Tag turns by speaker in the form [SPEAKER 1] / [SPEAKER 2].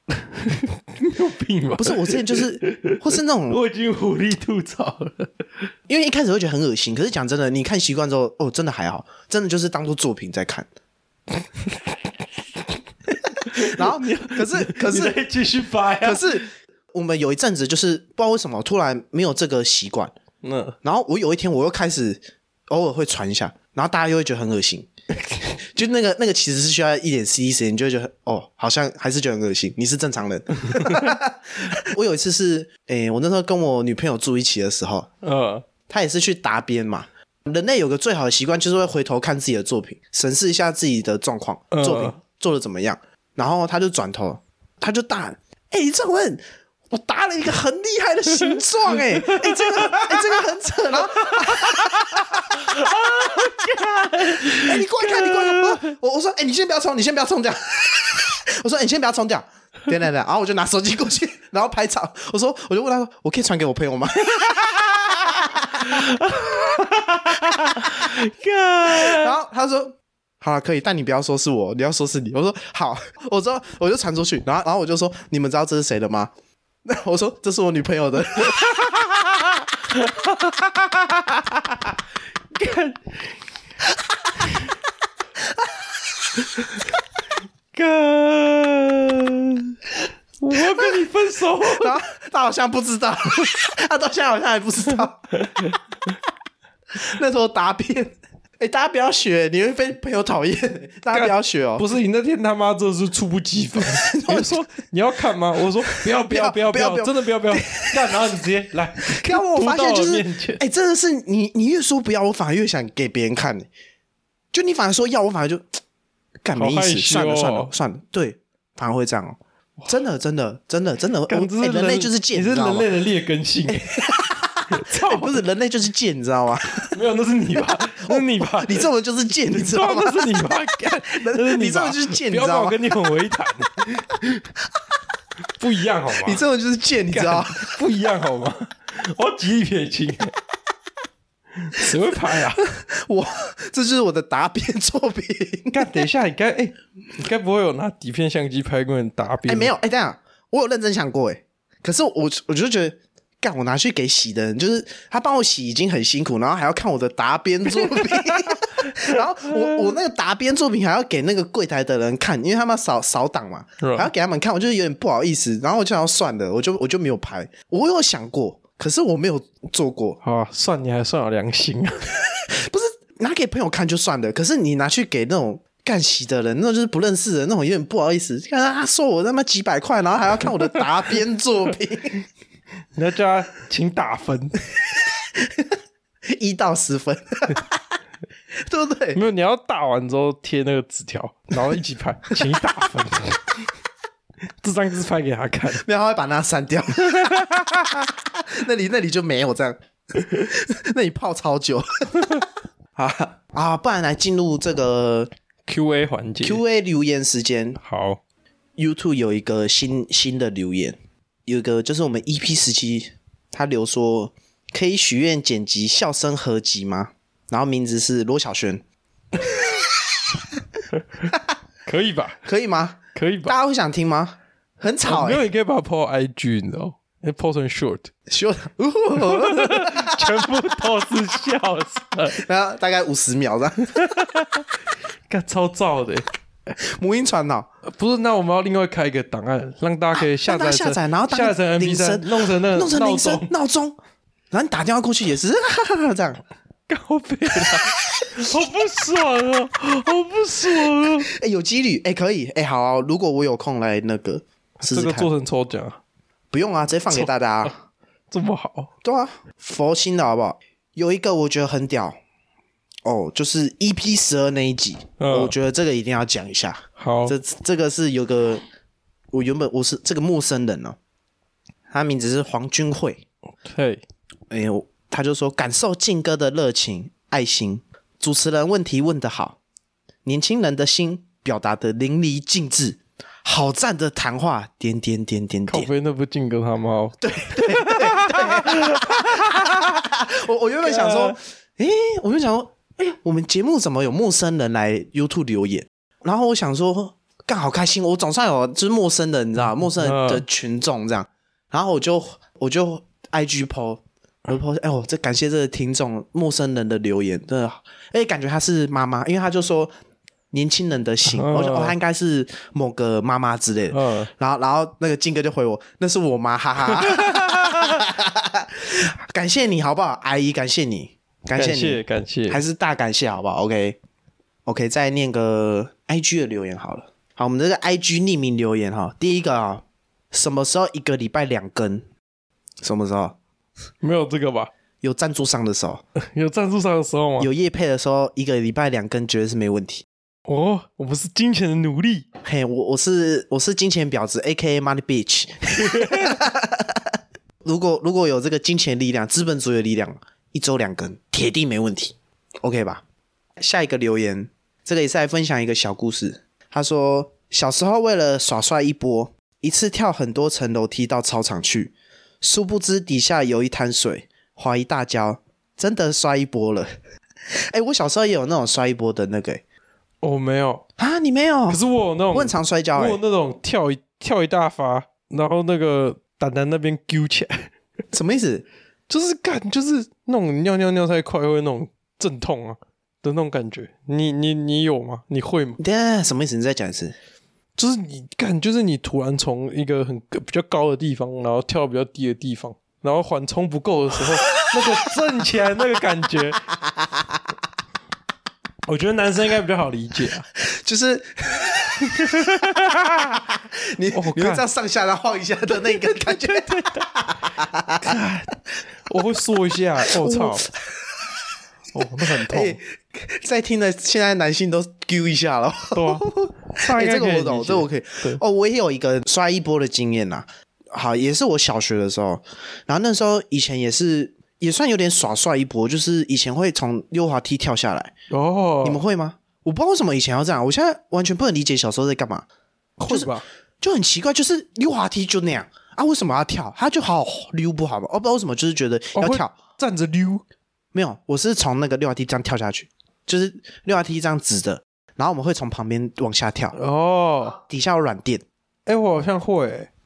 [SPEAKER 1] 有病吧？
[SPEAKER 2] 不是，我之前 就是，或是那种，
[SPEAKER 1] 我已经无力吐槽了。
[SPEAKER 2] 因为一开始会觉得很恶心，可是讲真的，你看习惯之后，哦，真的还好，真的就是当做作品在 看。然后，可是，可
[SPEAKER 1] 你
[SPEAKER 2] 是，
[SPEAKER 1] 再继续发呀
[SPEAKER 2] 可？是，我们有一阵子就是不知道为什么突然没有这个习惯，
[SPEAKER 1] 那
[SPEAKER 2] 然后我有一天我又开始偶尔会传一下，然后大家又会觉得很恶心，就那个那个其实是需要一点 C E 时间，你就会觉得哦，好像还是觉得很恶心，你是正常人。 我有一次是，诶、我那时候跟我女朋友住一起的时候，
[SPEAKER 1] 呃，
[SPEAKER 2] 她也是去答辩嘛。人类有个最好的习惯，就是会回头看自己的作品，审视一下自己的状况，
[SPEAKER 1] 嗯
[SPEAKER 2] 作品做的怎么样。然后他就转头，他就大喊：“哎、郑文，我搭了一个很厉害的形状、欸，哎、哎，这个，哎、这个很扯。”然后， 哎、你过来看，你过来
[SPEAKER 1] 哦
[SPEAKER 2] 看。我说我我说，哎、你先不要冲，你先不要冲掉。 我说、哎你先不要冲掉。等等等，然后我就拿手机过去，然后拍照。我说，我就问他说，我可以传给我朋友吗？然后他说：“好了，可以，但你不要说是我，你要说是你。”我说：“好。”我说：“我就传出去。”然后，然后我就说：“你们知道这是谁的吗？”我说：“这是我女朋友的。
[SPEAKER 1] 干！我要跟你分手。”
[SPEAKER 2] 然后他好像不知道，他到现在好像还不知道。那时候答辩，哎、大家不要学，你会被朋友讨厌。大家不要学哦，
[SPEAKER 1] 不是你那天他妈真的是猝不及防。 你就说你要看吗？我说不要不要不要
[SPEAKER 2] 不要不要
[SPEAKER 1] 真的不 要不要。干，然后你直接来，
[SPEAKER 2] 要我发现就是
[SPEAKER 1] 扑到我面，前
[SPEAKER 2] 哎、真的是你，你越说不要，我反而越想给别人看、欸就你反而说要，我反而就干没意
[SPEAKER 1] 好害
[SPEAKER 2] 思，
[SPEAKER 1] 羞
[SPEAKER 2] 算了
[SPEAKER 1] 哦
[SPEAKER 2] 算了算了，对，反而会这样哦、真的真的真的真的，我
[SPEAKER 1] 干
[SPEAKER 2] 哎人类就是贱，
[SPEAKER 1] 你是
[SPEAKER 2] 知道吗
[SPEAKER 1] 人类的劣根性。 操
[SPEAKER 2] 哎，不是人类就是贱，你知道吗？
[SPEAKER 1] 没有，那是你吧？那是你吧？
[SPEAKER 2] 哦你这种就是贱，你知
[SPEAKER 1] 对啊
[SPEAKER 2] 道吗？
[SPEAKER 1] 那是你吧？ 干，那是
[SPEAKER 2] 你这
[SPEAKER 1] 吧
[SPEAKER 2] 种就是贱
[SPEAKER 1] 不要
[SPEAKER 2] 你知道
[SPEAKER 1] 把
[SPEAKER 2] 吗
[SPEAKER 1] 我跟你混为一谈， 不一样好吗？
[SPEAKER 2] 你这种就是贱，你知道吗？
[SPEAKER 1] 不一样好吗？我极力撇清，谁会拍 啊？
[SPEAKER 2] 我这就是我的答辩作品。
[SPEAKER 1] 看，等一下，你该哎，你该不会有拿底片相机拍过人答辩？
[SPEAKER 2] 哎、没有，，哎、这样我有认真想过，哎，可是我我就觉得，干，我拿去给洗的人，就是他帮我洗已经很辛苦，然后还要看我的答辩作品，然后我我那个答辩作品还要给那个柜台的人看，因为他们要扫扫档嘛，
[SPEAKER 1] 是啊
[SPEAKER 2] 还要给他们看，我就有点不好意思，然后我就想要算了，我就我就没有拍，我有想过，可是我没有做过，
[SPEAKER 1] 好啊，算你还算有良心啊！
[SPEAKER 2] 不是拿给朋友看就算了，可是你拿去给那种。干洗的人，那种就是不认识的人，那种有点不好意思。看他收我他妈几百块，然后还要看我的答辩作品。
[SPEAKER 1] 你要叫他请打分，
[SPEAKER 2] 一到十 分，对不对？
[SPEAKER 1] 没有，你要打完之后贴那个纸条，然后一起拍，请打分。 这张就是拍给他看，
[SPEAKER 2] 没有，他会把那删 掉。那里那里就没有这样，那里泡超 久。好啊，不然来进入这个
[SPEAKER 1] Q&A 环节
[SPEAKER 2] Q&A 留言时间。
[SPEAKER 1] 好，
[SPEAKER 2] YouTube 有一个新新的留言，有一个就是我们 E EP 时期，他留说可以许愿剪辑笑声合集吗？然后名字是罗小璇，
[SPEAKER 1] 可以吧？
[SPEAKER 2] 可以吗？
[SPEAKER 1] 可以吧？
[SPEAKER 2] 大家会想听吗？很吵、
[SPEAKER 1] 哦没
[SPEAKER 2] 欸，
[SPEAKER 1] 有，你可以把它 po 到 IG，你知道吗？那 po 成 short，
[SPEAKER 2] 修，哦
[SPEAKER 1] 全部都是笑声，
[SPEAKER 2] 然后啊大概五十秒这样。
[SPEAKER 1] 看超燥的。
[SPEAKER 2] 母婴哦传脑，
[SPEAKER 1] 不是，那我们要另外开一个档案，让大家可以下
[SPEAKER 2] 让
[SPEAKER 1] 载
[SPEAKER 2] 它
[SPEAKER 1] 成、
[SPEAKER 2] 下载，然后当
[SPEAKER 1] 下载成
[SPEAKER 2] 铃
[SPEAKER 1] MP
[SPEAKER 2] 声
[SPEAKER 1] 三，，弄成那个
[SPEAKER 2] 弄成
[SPEAKER 1] 闹
[SPEAKER 2] 铃声
[SPEAKER 1] 钟，
[SPEAKER 2] 闹钟，然后你打电话过去也是哈哈哈这样。
[SPEAKER 1] 高配啦，好不爽啊，好不爽啊！
[SPEAKER 2] 哎，有几率，哎，可以，哎，好啊，如果我有空来那个试试
[SPEAKER 1] 这个
[SPEAKER 2] 看
[SPEAKER 1] 做，成抽奖啊，
[SPEAKER 2] 不用啊，直接放给大家啊。
[SPEAKER 1] 这么好，
[SPEAKER 2] 对啊，佛心的好不好？有一个我觉得很屌哦，就是 EP 十二那一集，
[SPEAKER 1] 嗯哦
[SPEAKER 2] 我觉得这个一定要讲一下。
[SPEAKER 1] 好，
[SPEAKER 2] 这这个是有个我原本我是这个陌生人哦，他名字是黄君慧，
[SPEAKER 1] 嘿，
[SPEAKER 2] 哎呦，他就说感受劲歌的热情、爱心。主持人问题问得好，年轻人的心表达的淋漓尽致，好赞的谈话，点点点点
[SPEAKER 1] 靠
[SPEAKER 2] 点。
[SPEAKER 1] 飞那不靖哥他妈哦，对，
[SPEAKER 2] 我我原本想说，诶、我就想说，哎、我们节目怎么有陌生人来 YouTube 留言？然后我想说，干好开心，我总算有就是陌生人，你知道吗，陌生人的群众这样。然后我就我就 IG po，我就 po，哎、我这感谢这个听众陌生人的留言，真的，哎、感觉她是妈妈，因为她就说年轻人的心，
[SPEAKER 1] 嗯
[SPEAKER 2] 我就哦，她应该是某个妈妈之类的。
[SPEAKER 1] 嗯，
[SPEAKER 2] 然后，然后那个金哥就回我：“那是我妈，哈 哈。”感谢你好不好，阿姨？感谢你，感谢
[SPEAKER 1] 感
[SPEAKER 2] 你，
[SPEAKER 1] 谢感谢，
[SPEAKER 2] 还是大感谢好不好？OK，OK，、OK，再念个 IG 的留言好了。好，我们这个 IG 匿名留言哈，第一个啊、什么时候一个礼拜两更？什么时候？
[SPEAKER 1] 没有这个吧？
[SPEAKER 2] 有赞助商的时候，
[SPEAKER 1] 有赞助商的时候吗？
[SPEAKER 2] 有业配的时候，一个礼拜两更绝对是没问题。
[SPEAKER 1] 哦，我们是金钱的奴隶，
[SPEAKER 2] 嘿，我我是我是金钱婊子，A K A Money Bitch。如果如果有这个金钱力量、资本主义的力量，一周两更，铁定没问题，OK 吧？下一个留言，这个也是来分享一个小故事。他说，小时候为了耍帅一波，一次跳很多层楼梯到操场去，殊不知底下有一滩水，滑一大跤，真的摔一波了。 哎、我小时候也有那种摔一波的那个、欸
[SPEAKER 1] 我、哦没有，
[SPEAKER 2] 啊，你没有
[SPEAKER 1] 可？是我有那种，
[SPEAKER 2] 我很常摔跤、欸，
[SPEAKER 1] 我有那种跳一跳一大发，然后那个胆胆那边揪起来，
[SPEAKER 2] 什么意思？
[SPEAKER 1] 就是感就是那种尿尿尿太快会那种阵痛啊的那种感觉。你你你有吗？你会吗？
[SPEAKER 2] 你等一下什么意思？你再讲一次。
[SPEAKER 1] 就是你感，就是你突然从一个很比较高的地方，然后跳到比较低的地方，然后缓冲不够 的时候，那个震起来那个感觉，我觉得男生应该比较好理解啊。
[SPEAKER 2] 就是 你、
[SPEAKER 1] 哦
[SPEAKER 2] 你会
[SPEAKER 1] 干
[SPEAKER 2] 这样上下然后晃一下的那个 感觉，
[SPEAKER 1] 我会缩一 下，我、操，哦，那很痛，
[SPEAKER 2] 哎在听的现在男性都丢一下了。
[SPEAKER 1] 对啊， 大
[SPEAKER 2] 哎、
[SPEAKER 1] 概
[SPEAKER 2] 这个
[SPEAKER 1] 可以
[SPEAKER 2] 我懂，
[SPEAKER 1] 理解
[SPEAKER 2] 这个我可以
[SPEAKER 1] 对。
[SPEAKER 2] 哦，我也有一个摔一波的经验呐、好，也是我小学的时候，然后那时候以前也是也算有点耍帅一波，就是以前会从溜滑梯跳下来，
[SPEAKER 1] 哦，
[SPEAKER 2] 你们会吗？我不知道为什么以前要这样，我现在完全不能理解小时候在干嘛。
[SPEAKER 1] 会吧？
[SPEAKER 2] 就很奇怪，就是溜滑梯就那样啊，为什么要跳？他就好好溜不好吗？哦，不知道为什么，就是觉得
[SPEAKER 1] 哦
[SPEAKER 2] 要
[SPEAKER 1] 会
[SPEAKER 2] 跳。
[SPEAKER 1] 站着溜，
[SPEAKER 2] 没有，我是从那个溜滑梯这样跳下去，就是溜滑梯这样直的，然后我们会从旁边往下跳，
[SPEAKER 1] 哦，
[SPEAKER 2] 底下有软垫。
[SPEAKER 1] 哎、我好像会、